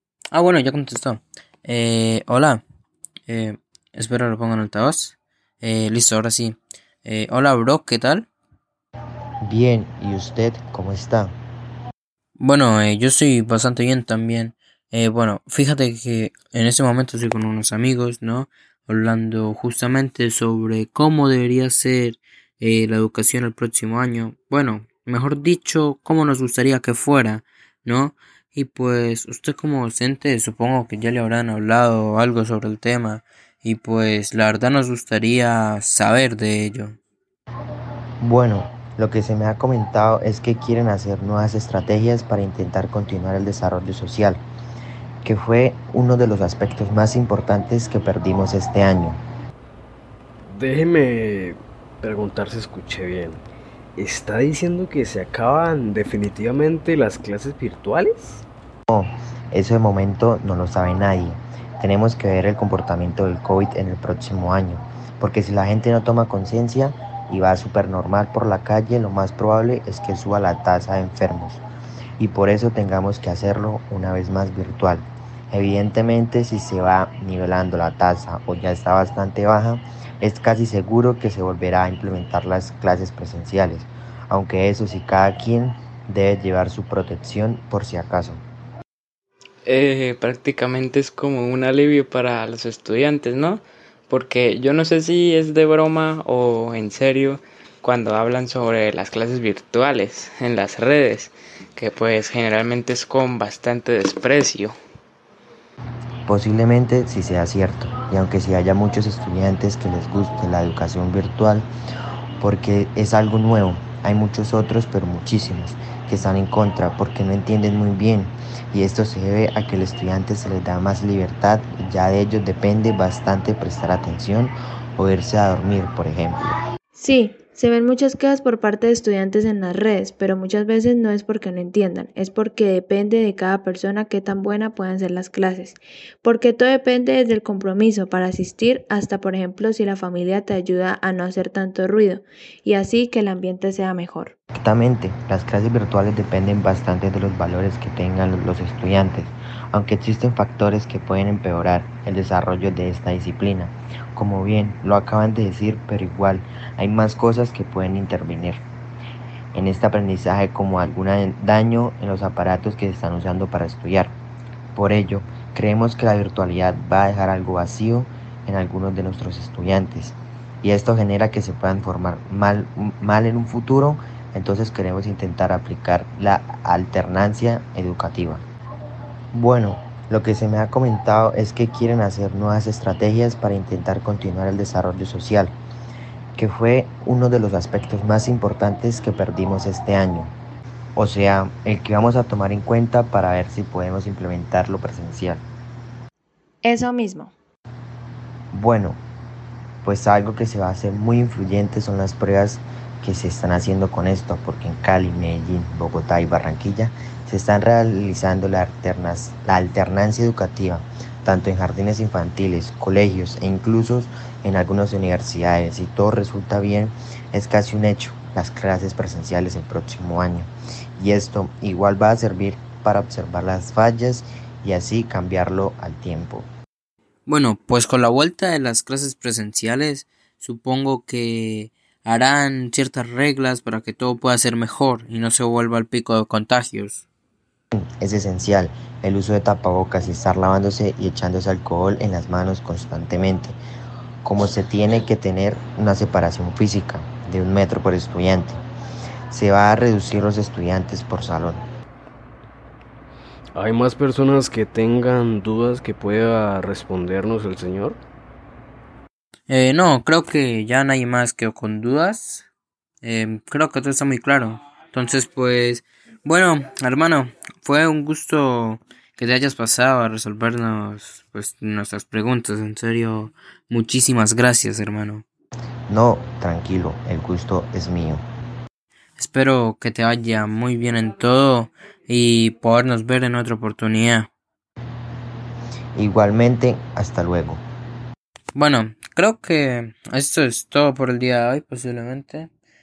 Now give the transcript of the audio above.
Ah, bueno, ya contestó. Eh, hola. Eh, espero lo pongan en altavoz. Eh, listo, ahora sí. Hola, bro, ¿qué tal? Bien, ¿y usted cómo está? Bueno, yo estoy bastante bien también. Bueno, fíjate que en este momento estoy con unos amigos, ¿no? Hablando justamente sobre cómo debería ser la educación el próximo año. Bueno, mejor dicho, cómo nos gustaría que fuera, ¿no? Y pues usted como docente supongo que ya le habrán hablado algo sobre el tema y pues la verdad nos gustaría saber de ello. Bueno, lo que se me ha comentado es que quieren hacer nuevas estrategias para intentar continuar el desarrollo social, que fue uno de los aspectos más importantes que perdimos este año. Déjeme preguntar si escuché bien. ¿Está diciendo que se acaban definitivamente las clases virtuales? No, eso de momento no lo sabe nadie. Tenemos que ver el comportamiento del COVID en el próximo año, porque si la gente no toma conciencia y va súper normal por la calle, lo más probable es que suba la tasa de enfermos y por eso tengamos que hacerlo una vez más virtual. Evidentemente, si se va nivelando la tasa o ya está bastante baja, es casi seguro que se volverá a implementar las clases presenciales, aunque eso sí cada quien debe llevar su protección por si acaso. eh, prácticamente es como un alivio para los estudiantes, ¿no? Porque yo no sé si es de broma o en serio cuando hablan sobre las clases virtuales en las redes, que pues generalmente es con bastante desprecio. Posiblemente sí sea cierto, y aunque sí haya muchos estudiantes que les guste la educación virtual, porque es algo nuevo, hay muchos otros, pero muchísimos, que están en contra porque no entienden muy bien, y esto se debe a que al estudiante se les da más libertad ya de ellos depende bastante prestar atención o irse a dormir, por ejemplo. Sí, se ven muchas quejas por parte de estudiantes en las redes, pero muchas veces no es porque no entiendan, es porque depende de cada persona qué tan buena puedan ser las clases, porque todo depende desde el compromiso para asistir hasta, por ejemplo, si la familia te ayuda a no hacer tanto ruido y así que el ambiente sea mejor. Exactamente, las clases virtuales dependen bastante de los valores que tengan los estudiantes, aunque existen factores que pueden empeorar el desarrollo de esta disciplina, como bien lo acaban de decir, pero igual hay más cosas que pueden intervenir en este aprendizaje como algún daño en los aparatos que están usando para estudiar. Por ello, creemos que la virtualidad va a dejar algo vacío en algunos de nuestros estudiantes y esto genera que se puedan formar mal, mal en un futuro, entonces queremos intentar aplicar la alternancia educativa. Bueno, lo que se me ha comentado es que quieren hacer nuevas estrategias para intentar continuar el desarrollo social, que fue uno de los aspectos más importantes que perdimos este año. O sea, el que vamos a tomar en cuenta para ver si podemos implementar lo presencial. Eso mismo. Bueno, pues algo que se va a hacer muy influyente son las pruebas que se están haciendo con esto, porque en Cali, Medellín, Bogotá y Barranquilla se están realizando la, la alternancia educativa, tanto en jardines infantiles, colegios e incluso en algunas universidades. Si todo resulta bien, es casi un hecho las clases presenciales el próximo año. Y esto igual va a servir para observar las fallas y así cambiarlo al tiempo. Bueno, pues con la vuelta de las clases presenciales, supongo que harán ciertas reglas para que todo pueda ser mejor y no se vuelva al pico de contagios. Es esencial el uso de tapabocas y estar lavándose y echándose alcohol en las manos constantemente, como se tiene que tener una separación física de un metro por estudiante. Se va a reducir los estudiantes por salón. ¿Hay más personas que tengan dudas que pueda respondernos el señor? Eh, no, creo que ya no hay más que con dudas. Eh, creo que todo está muy claro. Entonces, pues, bueno, hermano, fue un gusto que te hayas pasado a resolvernos pues nuestras preguntas. En serio, muchísimas gracias, hermano. No, tranquilo, el gusto es mío. Espero que te vaya muy bien en todo y podernos ver en otra oportunidad. Igualmente, hasta luego. Bueno, creo que esto es todo por el día de hoy, posiblemente.